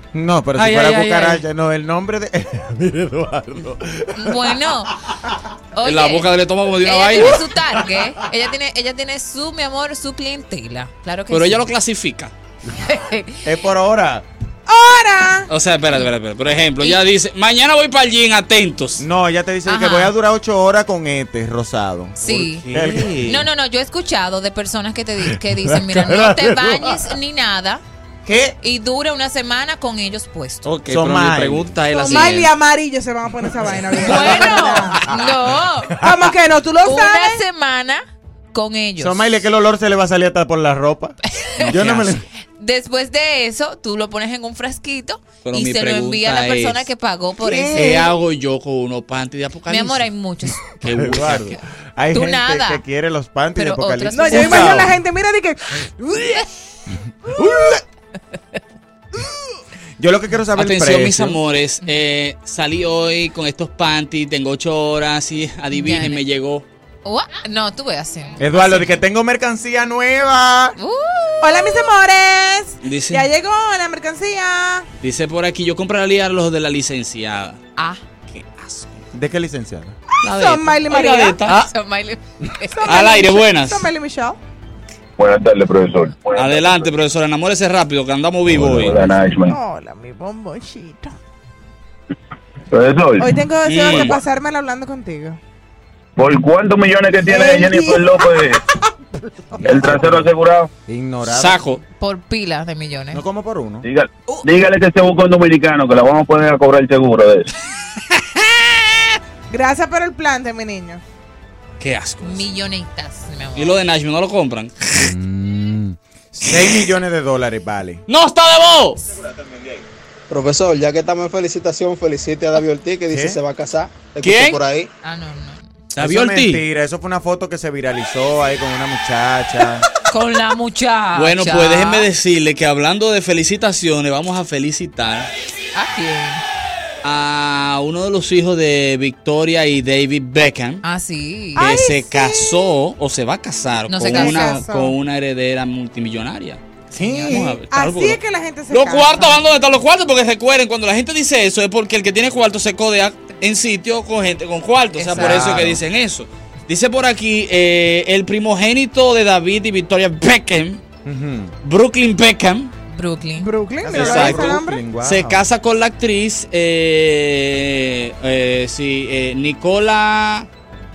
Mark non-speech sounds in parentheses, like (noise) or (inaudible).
No, pero Ay, si fuera ay, ay, cucaracha, no, el nombre de. (laughs) Mira, Eduardo. Bueno, oye, en la boca del estómago de una ella vaina. tiene su target, ella tiene, ella tiene su, mi amor, su clientela, claro que Pero sí. ella lo clasifica. es por hora. ¡Hora! O sea, espérate, espérate, espérate. Por ejemplo, ella dice, mañana voy para el gym, atentos. No, ella te dice Ajá. que voy a durar ocho horas con este rosado. Sí. ¿Por qué? No, no, no, yo he escuchado de personas que te di- (laughs) que dicen, mira, cara no te de- bañes ni nada. ¿Qué? Y dura una semana con ellos puestos. Ok, pero Son mi mal. pregunta es la Mal y siguiente. amarillo se van a poner esa vaina. (laughs) No. ¿Cómo que no? ¿Tú lo una sabes? semana con ellos. Somaile, que el olor se le va a salir hasta por (laughs) la ropa. Yo no me lo- Después de eso, tú lo pones en un frasquito Pero y mi se lo envía a la pregunta persona es, que pagó por ¿Qué eso. hago yo con unos panties de Mi apocalipsis? amor, hay muchos. Qué (laughs) Eduardo, burro. Hay Tú gente nada. que quiere los panties Pero de otras apocalipsis. No, yo me Usado. imagino a la gente, mira, de que. (laughs) Yo lo que quiero saber es el Atención, precio. mis amores. eh, salí hoy con estos panties, tengo ocho horas y adivinen, me llegó. Ua- No, tú veas. sí. Eduardo, de que tengo mercancía nueva. Uh. Hola, mis amores. Dice- Ya llegó la mercancía. Dice por aquí, yo compraría los de la licenciada. Ah. ¿De qué licenciada? Son Miley Oiga, de María. esta. Ah. Son Miley- Al aire, buenas. Son Miley Michelle. Buenas tardes, profesor. Adelante, profesor. Enamórese rápido, que andamos vivos hoy. Hola, mi bombochito. Profesor, Hoy tengo deseos de ¿por, Mm. pasármela hablando contigo. por cuántos millones que tiene Jennifer López el trasero asegurado? Ignorado. Saco. Por pilas de millones. No como por uno. Dígale, dígale que se busca un dominicano, que la vamos a poner a cobrar el seguro de eso. Gracias por el plan de mi niño. Qué asco. Millonitas, mi amor. Y lo de Nashville no lo compran. 6 millones de dólares vale. ¡No está de vos! Profesor, ya que estamos en felicitación, felicite a David Ortiz que dice ¿Qué? se va a casar. Escuché ¿Quién? por ahí. Eso es mentira, eso fue una foto que se viralizó ahí con (laughs) una muchacha. Con (laughs) la muchacha. Bueno, pues déjenme decirle que hablando de felicitaciones, vamos a felicitar ¿A quién? a uno de los hijos de Victoria y David Beckham. Ah, sí. Que se casó o se va a casar No, con, se casó. una, Casó. con una heredera multimillonaria. Sí. Así es que la gente se Los casa. cuartos, ¿van dónde están los cuartos? Porque recuerden, cuando la gente dice eso es porque el que tiene cuartos se codea en sitio con gente con cuartos. O sea, por Exacto. eso es que dicen eso. Dice por aquí, eh, el primogénito de David y Victoria Beckham, Brooklyn Beckham, Brooklyn. Brooklyn, mira, Exacto. ese nombre. se casa con la actriz eh, eh, sí, eh, Nicola...